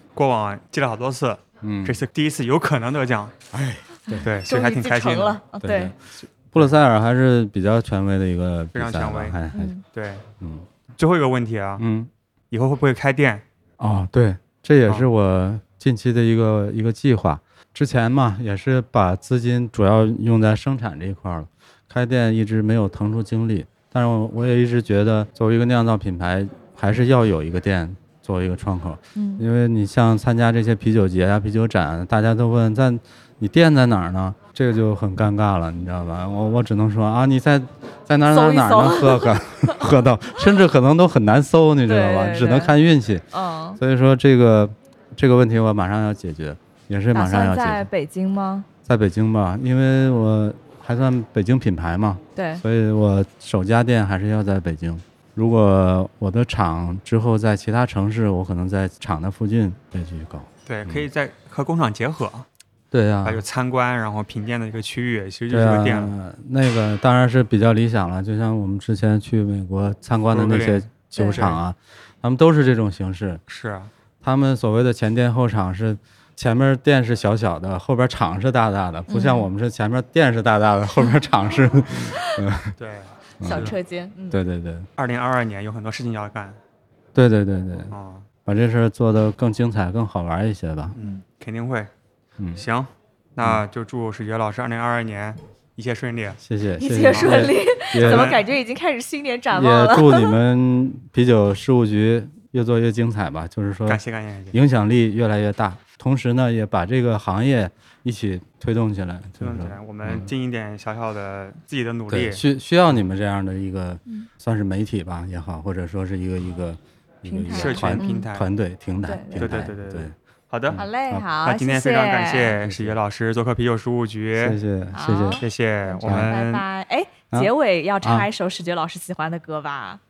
过往记了好多次，嗯这次第一次有可能得奖，哎，对，所以还终挺于继开心承的。了。啊对的，布鲁塞尔还是比较权威的一个比非常赛权吧威还还嗯，对，嗯最后一个问题啊，嗯。以后会不会开店？哦，对，这也啊是我近期的一个一个计划。之前嘛，也是把资金主要用在生产这一块儿了，开店一直没有腾出精力。但是我我也一直觉得，作为一个酿造品牌，还是要有一个店作为一个窗口，嗯，因为你像参加这些啤酒节啊、啤酒展，大家都问在你店在哪儿呢？这个就很尴尬了，你知道吧？我我只能说啊，你在在哪儿哪儿哪儿能喝 个喝到，甚至可能都很难搜，你知道吧？对对只能对看运气。嗯，所以说这个这个问题我马上要解决，也是打马上要算解在决，北京吗？在北京吧，因为我还算北京品牌嘛，对，所以我首家店还是要在北京。如果我的厂之后在其他城市，我可能在厂的附近再去搞。对，嗯可以在和工厂结合，啊对呀、还有参观，然后品鉴的一个区域，其实就对啊是呀、个店了。那个当然是比较理想了。就像我们之前去美国参观的对那对些对酒厂啊，他们都是这种形式。是，啊他们所谓的前店后厂是前面店是小小的，后边厂是大大的，嗯不像我们是前面店是大大 的，后边厂是。对。小车间。嗯，对对对二零二二年有很多事情要干啊、对对对对，嗯把这事儿做得更精彩、更好玩一些吧。肯定会。嗯行，那就祝史觉老师二零二二年一切顺利。谢谢，一谢切谢，顺利。也怎么也感觉已经开始新年展望也了？祝你们啤酒事务局越做越精彩吧。就是说，感谢感谢感谢，影响力越来越大，同时呢，也把这个行业一起推动起来。推就是动说起来，我们尽一点小小的自己的努力嗯对，。需需要你们这样的一个，嗯算是媒体吧也好，或者说是一个一个一个平一台个社群团平台。团队平台，对对平台对对对对，好的， 好嘞，嗯好，那今天非常感谢。谢史觉老师做客啤酒事务谢局，谢谢好谢。谢谢我拜们。拜。哎，啊结尾要插啊一首史觉老师喜欢的歌吧？